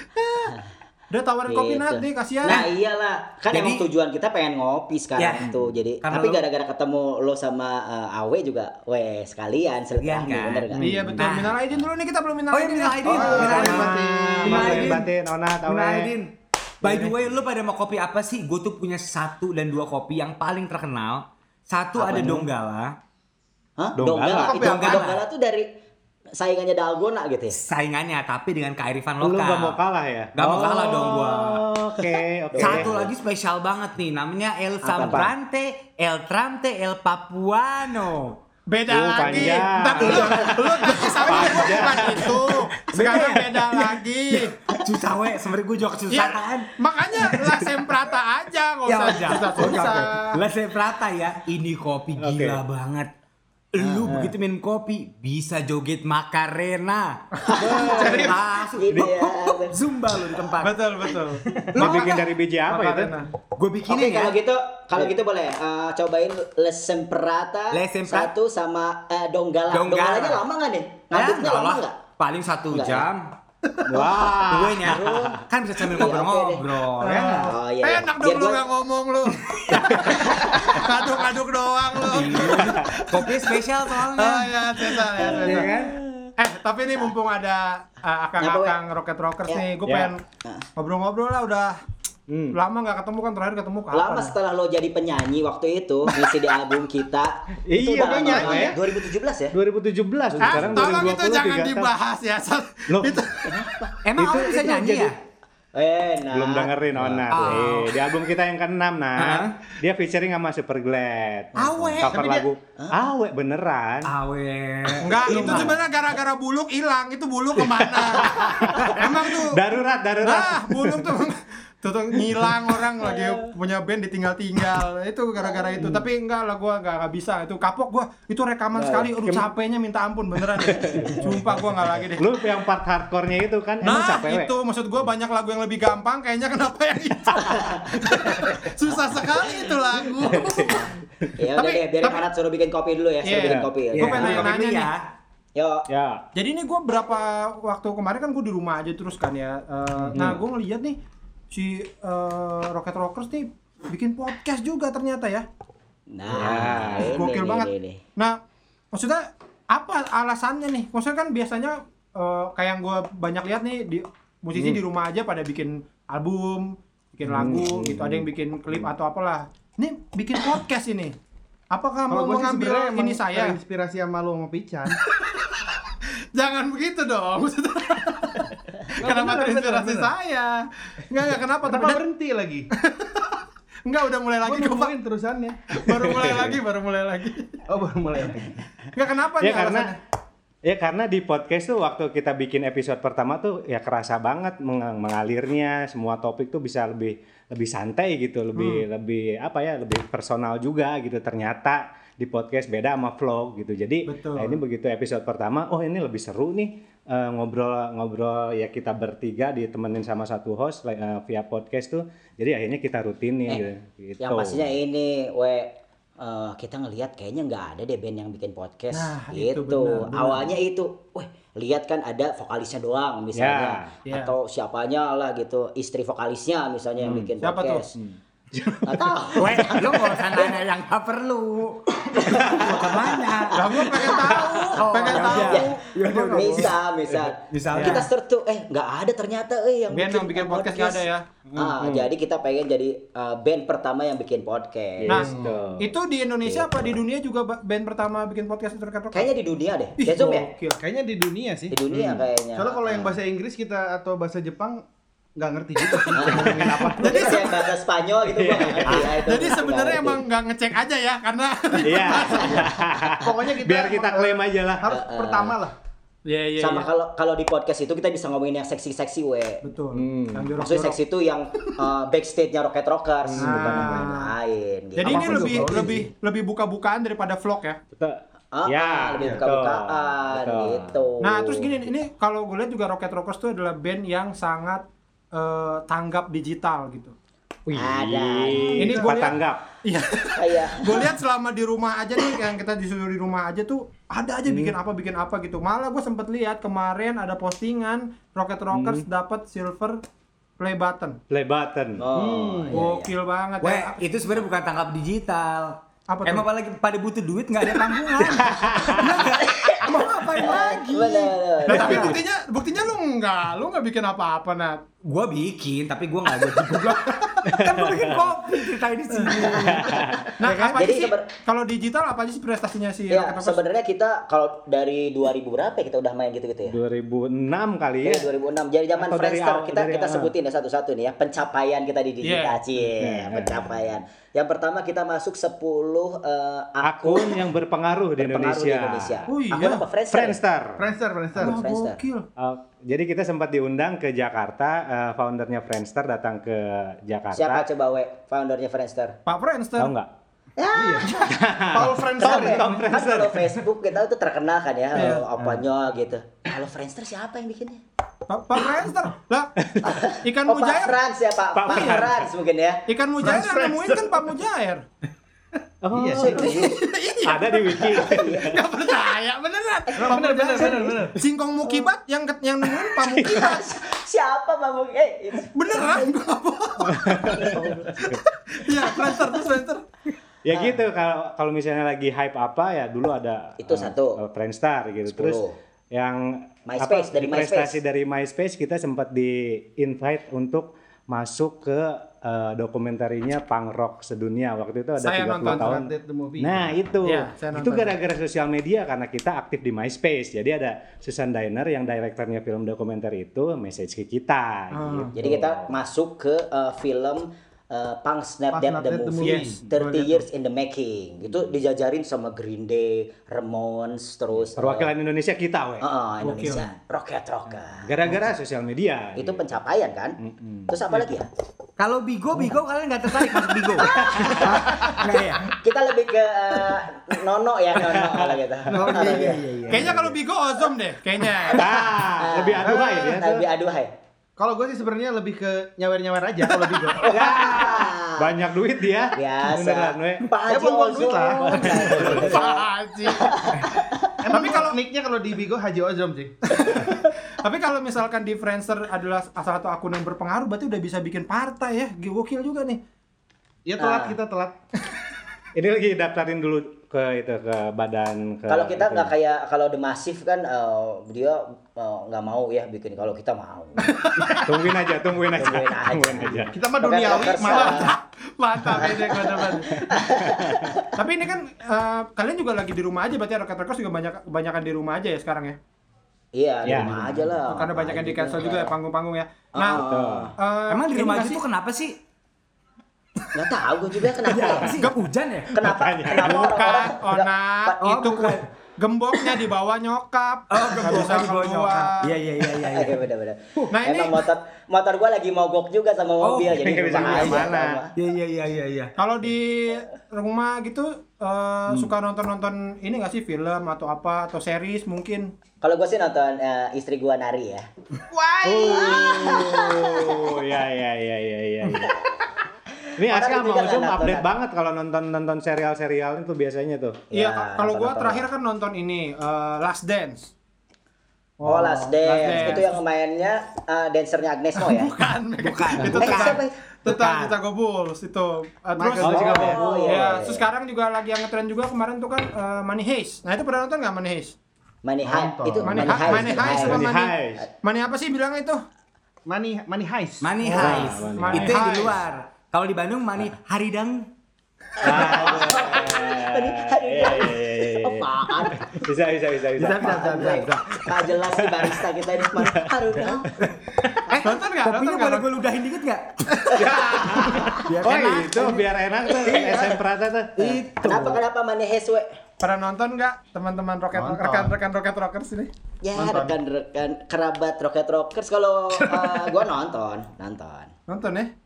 Udah tawarin kopi Gitu. Nat nih, kasihan. Nah iyalah, kan Jadi- emang tujuan kita pengen ngopi sekarang Ya, tuh. Jadi tapi gara-gara ketemu lo sama eh, Awe juga, weh sekalian Sekalian, silaturahmi kan? bener kan? Iya betul. Nah. Minal aidin dulu nih kita belum minal Oh iya aidin. minal ya. aidin, Oh, minal minal aidin, aidin. minal Batin, aidin. batin, onat, Minal awe. aidin. By the way, lu pada mau kopi apa sih? Gue tuh punya satu dan dua kopi yang paling terkenal. Satu Apa ada nih? Donggala, Hah? Donggala. Donggala. Kopi Itu apa? Donggala tuh dari saingannya Dalgona gitu ya? saingannya tapi dengan kearifan Lu lokal. gak mau kalah ya? Gak mau kalah dong gua. Oke, oke. Satu lagi spesial banget nih, namanya El Sambrante, El Tramte, El Papuano. Beda Oh, lagi. panjang. Ntar dulu, lu tadi sama gue bukan itu. Sekarang beda lagi. Susah weh, sebenernya gue juga Ya, kesusahan. makanya La Semprata aja, nggak Ya usah susah-susah. La Seprata ya, ini kopi gila banget. Lu begitu minum kopi bisa joget Macarena. Langsung Gitu ya. hop, hop, hop, zumba lu di tempat. Betul betul. Lu bikin dari biji apa itu? Makarena. Gue bikinin ya. kalau gitu kalau gitu boleh eh, cobain Les Semprata Les Semprata. satu sama eh, Donggala. Donggala. Donggalanya lama nggak nih? Ya, Ngaduknya nggak lama nggak? Paling satu ya? jam. Wah. Gue nya kan bisa sambil Iya, ngobrol-ngobrol ya. nggak? Oh iya. iya. Enak dong lu gua- nggak ngomong lu. Kaduk-kaduk doang lu. Iya, kopi spesial Oh soalnya. ya, sesal ya, Iya sesal. kan? Eh, tapi ini mumpung ada uh, akang-akang Rocket Rockers Ya. nih, gue Ya. pengen ngobrol-ngobrol lah udah Hmm. lama nggak ketemu kan terakhir ketemu kapan? Lama setelah lo jadi penyanyi waktu itu ngisi di album kita. itu Iya, udah nyanyi ya. 2017 ya? 2017 Ah, sekarang tolong 2020 itu jangan dibahas ya. Loh. Itu Emang Itu- Om bisa itu nyanyi jadi- ya? Eh, nah. Belum dengerin Onat. Oh. Eh, di album kita yang ke-6 nah. Hah? Dia featuring sama Superglad. Awe. Cover Tapi dia- lagu. Awe beneran. Awe. enggak, itu sebenarnya gara-gara buluk hilang. Itu buluk ke mana? Emang tuh Darurat, darurat. Nah, buluk tuh tuh, tuh ngilang orang lagi punya band ditinggal-tinggal. Itu gara-gara itu. Tapi enggak lah gua enggak, enggak bisa. Itu kapok gua. Itu rekaman sekali. Aduh capeknya minta ampun beneran deh. Sumpah gua enggak lagi deh. Lu yang part hardcore-nya itu kan emang Nah, capek, we? itu maksud gua banyak lagu yang lebih gampang kayaknya kenapa yang itu. Susah sekali itu lagu. Ya udah Tapi- deh, biarin tapi- Anat suruh bikin kopi dulu ya, suruh Iya. bikin kopi ya. Gua pengen Iya, kopi nih. ya. Yuk. Ya. Jadi ini gue berapa waktu kemarin kan gue di rumah aja terus kan ya. Eh, Nah gue ngeliat nih si eh, Rocket Rockers nih bikin podcast juga ternyata ya. Nah, ini, Gokil ini, banget. ini, ini. Nah maksudnya apa alasannya nih? Maksudnya kan biasanya eh, kayak yang gue banyak lihat nih di musisi di rumah aja pada bikin album, bikin lagu gitu ada yang bikin klip atau apalah ini bikin podcast ini apakah Kalau mau mengambil emang ini saya terinspirasi sama lu sama Pican. jangan begitu dong kenapa terinspirasi saya enggak enggak kenapa Kenapa tapi berhenti lagi? enggak udah mulai lagi kok Pak. terusannya. baru mulai lagi baru mulai lagi Oh baru mulai lagi. enggak kenapa Ya nih karena alasannya ya karena di podcast tuh waktu kita bikin episode pertama tuh ya kerasa banget meng- mengalirnya semua topik tuh bisa lebih lebih santai gitu, lebih lebih apa ya, lebih personal juga gitu. Ternyata di podcast beda sama vlog gitu. Jadi Betul. nah ini begitu episode pertama, oh ini lebih seru nih eh, ngobrol ngobrol ya kita bertiga ditemenin sama satu host eh, via podcast tuh. Jadi akhirnya kita rutinin gitu. gitu. Yang pastinya ini, we eh, kita ngelihat kayaknya nggak ada deh band yang bikin podcast Nah, itu gitu. benar, benar. Awalnya itu, weh lihat kan ada vokalisnya doang misalnya, Ya, ya. atau siapanya lah gitu, istri vokalisnya misalnya yang bikin Siapa tuh? podcast. Tahu. Weh, lu nggak usah nanya yang gak perlu. Lah gue pengen tahu Oh, pengen ya tahu udah. Ya udah, udah. Misal, misal, Misalnya. kita search tuh, eh nggak ada ternyata, eh yang band yang bikin podcast nggak ada ya Ah, jadi kita pengen jadi eh, band pertama yang bikin podcast. Nah, Gitu. itu di Indonesia apa di dunia juga ba- band pertama bikin podcast itu terkait Kayaknya di dunia deh. Ih, Ya ya? Kayaknya di dunia sih. Di dunia kayaknya. Soalnya kalau yang Ah. bahasa Inggris kita atau bahasa Jepang nggak ngerti juga sih ngomongin apa. Jadi yang bahasa Spanyol gitu gua nggak ngerti ya itu. Jadi sebenarnya emang nggak ngecek aja ya karena Iya. Pokoknya kita Biar kita klaim aja lah. harus pertama lah. Iya iya. ngerti. Sama iya. kalau kalau di podcast itu kita bisa ngomongin yang seksi-seksi we. betul. Hmm. Yang. Maksudnya seksi itu yang uh, backstage-nya Rocket Rockers Nah. bukan yang lain-lain gitu. Jadi ini Apa pun lebih juga boleh lebih lebih buka-bukaan daripada vlog ya. Betul. Ah, ya, ah, lebih betul, buka-bukaan betul. gitu. Nah, terus gini ini kalau gue lihat juga Rocket Rockers itu adalah band yang sangat eh, tanggap digital gitu. Wih, Ada. Ini lihat- tanggap. Iya. Kayak gue lihat selama di rumah aja nih yang kita disuruh di rumah aja tuh ada aja bikin apa bikin apa gitu. Malah gue sempet lihat kemarin ada postingan Rocket Rockers dapat silver play button. Play button. oh, iya, iya. Gokil banget. Weh, ya. itu sebenarnya bukan tangkap digital. Apa tuh? Emang apalagi pada butuh duit nggak ada tanggungan. Iya nggak? Mau ngapain lagi? Bener, bener. Nah, tapi buktinya buktinya lu enggak, lu enggak bikin apa-apa, Nat. Gua bikin, tapi gua nggak jadi gua kan gua bikin kopi ceritain di sini. Nah, Ya kan? apa Jadi sih seber- kalau digital apa aja sih prestasinya si Ya, sebenarnya kita kalau dari 2000 berapa ya kita udah main gitu-gitu ya? 2006 kali ya. Dari 2006 jadi zaman Atau dari Friendster awal- kita dari kita sebutin ya satu-satu nih ya pencapaian kita di digital Yeah. Cie, Yeah. pencapaian. Yang pertama kita masuk 10 eh, Akun yang berpengaruh di berpengaruh Indonesia. di Indonesia. Oh, iya. Akun apa Friendster? ya? Friendster. Friendster, Friendster. Wah, Friendster. gokil. Uh, jadi kita sempat diundang ke Jakarta, uh, foundernya Friendster datang ke Jakarta. Siapa coba we foundernya Friendster? Pak Friendster. Tahu nggak? Paul Friendster Kan, ya. kan kalau Facebook kita itu terkenal kan ya Iya. eh, apanya gitu. Kalau Friendster siapa yang bikinnya? Pak, Pak Friendster. Lah, ikan Oh Pak mujair. Frans ya Pak Pak Pak Frans. Mungkin ya. Ikan mujair yang nemuin kan Pak Mujair. Oh, Iya sih. ada di wiki. Gak percaya, beneran. Bener, bener, bener, bener. Singkong Mukibat yang ket- yang nemuin Pak Mukibat. Siapa Pak Mung? Eh, Beneran gua apa? Iya, Friendster terus Friendster. ya gitu kalau kalau misalnya lagi hype apa ya dulu ada Itu uh, satu. uh, Friendster gitu. Sepuluh. Terus yang MySpace, dari prestasi MySpace. dari MySpace kita sempat di invite untuk masuk ke uh, dokumentarinya punk rock sedunia waktu itu ada Saya 30 nonton tahun Wanted the movie. Nah itu, saya itu gara-gara sosial media karena kita aktif di MySpace. Jadi ada Susan Diner yang direkturnya film dokumenter itu message ke kita. Ah. gitu. Jadi kita masuk ke uh, film uh, Punk Snap Snap the Movie, Movie. 30 Years in the Making. Itu dijajarin sama Green Day, Ramones, terus uh, Perwakilan Indonesia kita, we. uh, Indonesia, Rocket Rocker. Gara-gara sosial media. Itu gitu. pencapaian kan? Terus apa lagi ya? Kalau Bigo, Bigo kalian nggak tertarik masuk Bigo? Nggak ya? Kita lebih ke uh, Nono ya, Nono kalau gitu. Oh, iya, iya, iya, iya. Kayaknya kalau Bigo Ozom deh, kayaknya. Ah, lebih aduhai. Nah, lebih aduhai. Kalau gue sih sebenarnya lebih ke nyawer-nyawer aja kalau Bigo. Ah, Banyak duit dia. biasa. Pak Ya, Haji duit Ozon. lah. Pak Haji. Emang Tapi kalau- nicknya kalau di Bigo Haji Ozom sih. Tapi kalau misalkan di Friendster adalah salah satu akun yang berpengaruh, berarti udah bisa bikin partai ya. Gokil juga nih. Ya telat Ah. kita telat. Ini lagi daftarin dulu ke itu ke badan ke Kalau kita nggak kayak kalau The Massive kan eh, dia eh, nggak mau ya bikin. Kalau kita mau. tungguin aja, tungguin aja. Tungguin aja. Tungguin aja. Kita mah duniawi malah. Mantap ini gua dapat. Tapi ini kan eh, kalian juga lagi di rumah aja berarti Rocket Rockers juga banyak kebanyakan di rumah aja ya sekarang ya. Iya, di Ya. rumah aja lah. Karena banyak yang di cancel juga ya panggung-panggung ya. Ah, Nah, eh, Emang di rumah aja sih? tuh kenapa sih? Nggak tahu gue juga kenapa. Apa sih? Gak hujan ya? Kenapa? Kenapa Bukan, orang-orang Ona, nggak- Oh, itu bukan. gemboknya di bawah nyokap. Oh, gemboknya bisa di bawah keluar. nyokap. Iya, iya, iya, iya. Iya. bener-bener. Nah, ini- Emang motor motor gua lagi mogok juga sama Oh, mobil jadi nggak bisa ke mana-mana. sama. Iya, iya, iya, iya, iya. Kalau di rumah gitu eh, suka nonton-nonton ini nggak sih film atau apa atau series mungkin? Kalau gua sih nonton eh, istri gua nari ya. Oh, ya ya ya ya ya. Ini Aska mau Zoom update nonton. banget kalau nonton nonton serial-serial itu biasanya tuh. Iya, Ya, ka- kalau gua nonton-nonton. terakhir kan nonton ini eh, Last Dance. Oh, Last Dance. Dance. Itu yang mainnya eh, dancernya Agnes Mo ya? Bukan, Bukan. itu Eh, tetap siapa? tetap Chicago Bulls itu. Eh, terus Oh, Chicago Oh, Bulls. iya, ya, iya. terus sekarang juga lagi yang ngetren juga kemarin tuh kan eh, Money Heist. Nah, itu pernah nonton nggak Money Heist? Money. Nonton. Itu Money High. Money sama Money Money- Heist. Money apa sih bilangnya itu? Money money heist. Money heist. Money Itu yang di heist. luar. Kalau di Bandung money haridang. Tadi hari Iya, iya, iya, apaan? Bisa bisa bisa bisa. Bisa, bisa, bisa, bisa, jelas sih barista kita ini. Aduh, dong. Eh, nonton nggak? Kopinya boleh gue ludahin dikit nggak? Biar Oh enak. itu biar enak tuh SM Prata tuh. Itu. Kenapa kenapa Money Heist we? Pernah nonton nggak teman-teman Rocket Nonton. rekan-rekan Rocket Rockers ini? Ya rekan-rekan kerabat Rocket Rockers kalau eh, gua nonton, nonton. Nonton ya?